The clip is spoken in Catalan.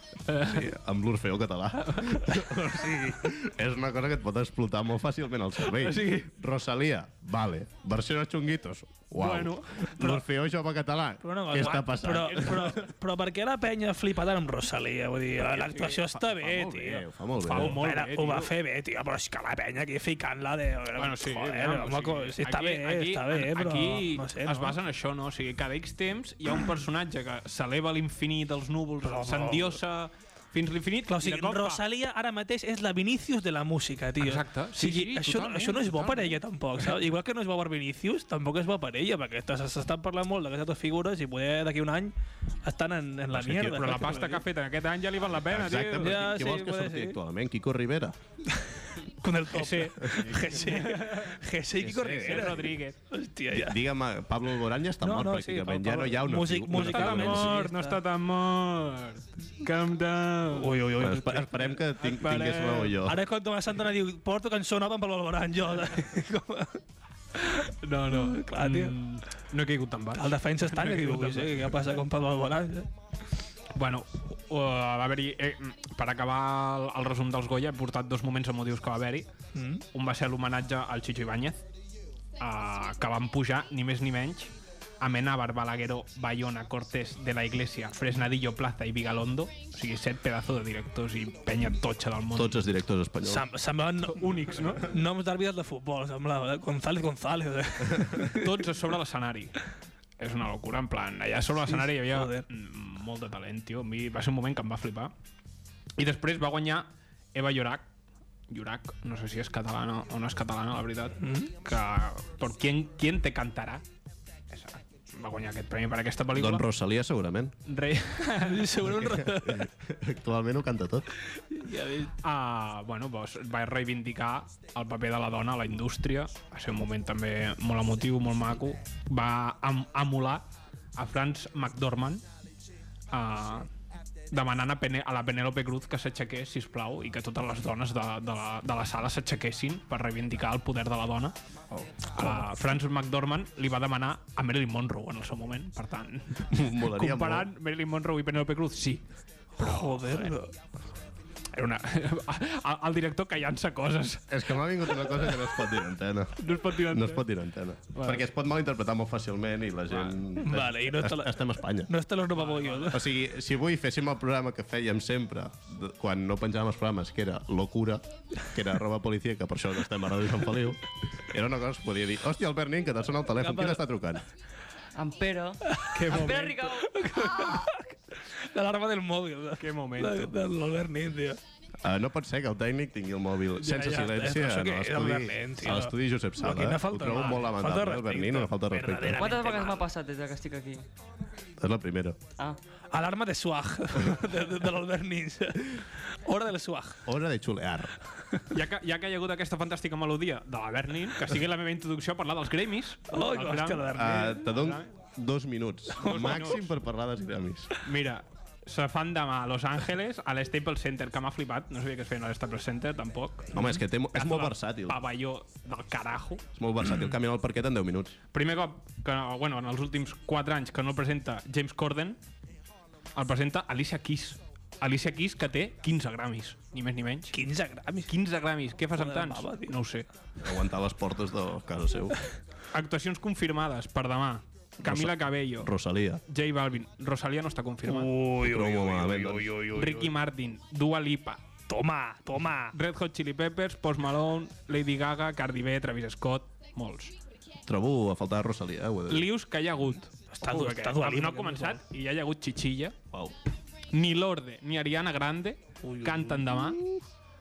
Sí, amb l'Orfeo català. o sigui, és una cosa que et pot explotar molt fàcilment al cervell. O sigui- Rosalia, vale. Versió de xunguitos. Uau. Bueno, L'Orfeo jove català. Però no, Què està passant? Però, però, però per què la penya flipa tant amb Rosalia? Vull dir, l'actuació està Fa bé, molt bé, tio. Eh, ho fa molt Fa bé. molt Era- bé, ho va tio. fer bé, tio, però és que la penya aquí ficant-la de... joder, aviam, home, o sigui, sí, està bé, està bé, però... Aquí no sé, es no? basa en això, no? O sigui, cada X temps hi ha un personatge que s'eleva a l'infinit, als núvols, Però no. s'endiosa fins a l'infinit. Clar, o i sigui, de cop fa- Rosalia ara mateix és la Vinicius de la música, tio. Exacte. O sigui, Sí, sí, això, totalment, això no és bo per totalment. ella tampoc, saps? Igual que no és bo per Vinicius, tampoc és bo per ella, perquè estàs- s'estan parlant molt d'aquestes dues figures i poder d'aquí un any estan en, en la Sí, tio, mierda. Però la saps? pasta que ha fet en aquest any ja li val la pena, Exacte, però tio. Ja, qui, qui sí, vols que poder surti sí. actualment? Quico Rivera. Con el top. GC. GC i Kiko Sergio Rivera. Rodríguez. Hòstia, ja. Digue'm, Pablo Alborán ja està No, mort, no, sí, pràcticament. Pablo- ja no hi ha un Músic- actiu- No està Musicalment, tan sí, mort, està. no està tan mort. Calm down. Ui, ui, ui. Bueno, espe- esperem que tinc, Esperem. tingués raó jo. Ara quan Tomàs Santana diu porto cançó nova amb el Valorant, jo. Com... No, no, Clar, tio. Mm, no he caigut tan baix. El defensa està que diu, sí, què passa com pel Valorant? Bueno, uh, va haver-hi... Eh, mm, per acabar el, el resum dels Goya, he portat dos moments emotius que va haver-hi. Mm? Un va ser l'homenatge al Chicho Ibáñez, uh, que van pujar, ni més ni menys, Amenábar, Balagueró, Bayona, Cortés, De la Iglesia, Fresnadillo, Plaza i Vigalondo. O sigui, set pedazos de directors i penya totxa del món. Tots els directors espanyols. Sem semblaven únics, no? noms d'àrbitres de futbol, semblava. eh? González, González. Eh? Tots a sobre l'escenari. És una locura, en plan, allà a sobre l'escenari hi havia joder. mm, molt de talent, tio. A mi va ser un moment que em va flipar. I després va guanyar Eva Llorac, Llorac, no sé si és catalana o no és catalana, la veritat, que per Quién, quién te cantarà és, va guanyar aquest premi per aquesta pel·lícula. Don Rosalia, segurament. Rei... Segurament... Actualment ho canta tot. ja dic, Ah, bueno, doncs va reivindicar el paper de la dona a la indústria. Va ser un moment també molt emotiu, molt maco. Va em emular a Franz McDormand eh, demanant a, Pene a la Penélope Cruz que s'aixequés, si plau, i que totes les dones de, de, la, de la sala s'aixequessin per reivindicar el poder de la dona. A la Franz McDormand li va demanar a Marilyn Monroe en el seu moment, per tant, Molaria comparant Marilyn Monroe i Penélope Cruz, sí, Joder, Era una... el, el director que llança coses. molt. És que m'ha vingut una cosa que no es pot dir en antena. No es pot dir No es pot dir en antena. Perquè es pot malinterpretar molt fàcilment i la gent... Vale, i no te la- Est- Estem a Espanya. no està l'Europa Boyo. O sigui, si avui féssim el programa que fèiem sempre, de- quan no penjàvem els programes, que era Locura, que era roba policia, que per això no estem a Ràdio Sant Feliu, era una cosa que es podia dir, hòstia, Albert Nin, que te sona el telèfon, qui t'està trucant? En Pere. Que en Pere Ricau. L'alarma del mòbil. eh? Qué moment. De, de l'Albert Nin, tio. Uh, no pot ser que el tècnic tingui el mòbil Ja, sense ja, silenci però això en què és, Albert l'estudi Nin, tio? a l'estudi Josep Però Sala. quina eh? Ho falta de trobo mar- molt falta de lamentable, eh, Albert Nin, una falta de respecte. verdaderament. Quantes vegades mal. m'ha passat des que estic aquí? És la primera. Ah. Alarma de swag, de, de, de l'Albert Nin. Hora del swag. Hora de xulear. Ja que, ja que hi ha hagut aquesta fantàstica melodia de la Bernin, que sigui la meva introducció a parlar dels gremis. Oh, Al final, hòstia, l'Albert Nin. Uh, te dono dos minuts, màxim minuts. per parlar dels Grammys. Mira, se fan demà a Los Angeles, a l'Staples Center, que m'ha flipat. No sabia que es feien a l'Staples Center, tampoc. Home, és que té, mo- és molt Pedazo de versàtil. Pavelló del carajo. És molt versàtil, canviant el parquet en 10 minuts. Primer cop, que, bueno, en els últims 4 anys que no el presenta James Corden, el presenta Alicia Keys. Alicia Keys, que té 15 gramis, ni més ni menys. 15 gramis. 15 gramis, què fas amb Joder, tants? mama, tio. No ho sé. Aguantar les portes de casa seu. Actuacions confirmades per demà. Camila Cabello, Rosalia. J Balvin, Rosalia no està confirmat. Ui, ui, ui, ui, ui. Ricky Martin, Dua Lipa, Toma, toma. Red Hot Chili Peppers, Post Malone, Lady Gaga, Cardi B, Travis Scott, molts. Trobo a faltar Rosalia, eh? ho he de dir. Lius que hi ha hagut. Està Ojo, dur, que està dur, No ha Lipa, començat i ja hi ha hagut xitxilla. Uau. Ni Lorde ni Ariana Grande canten demà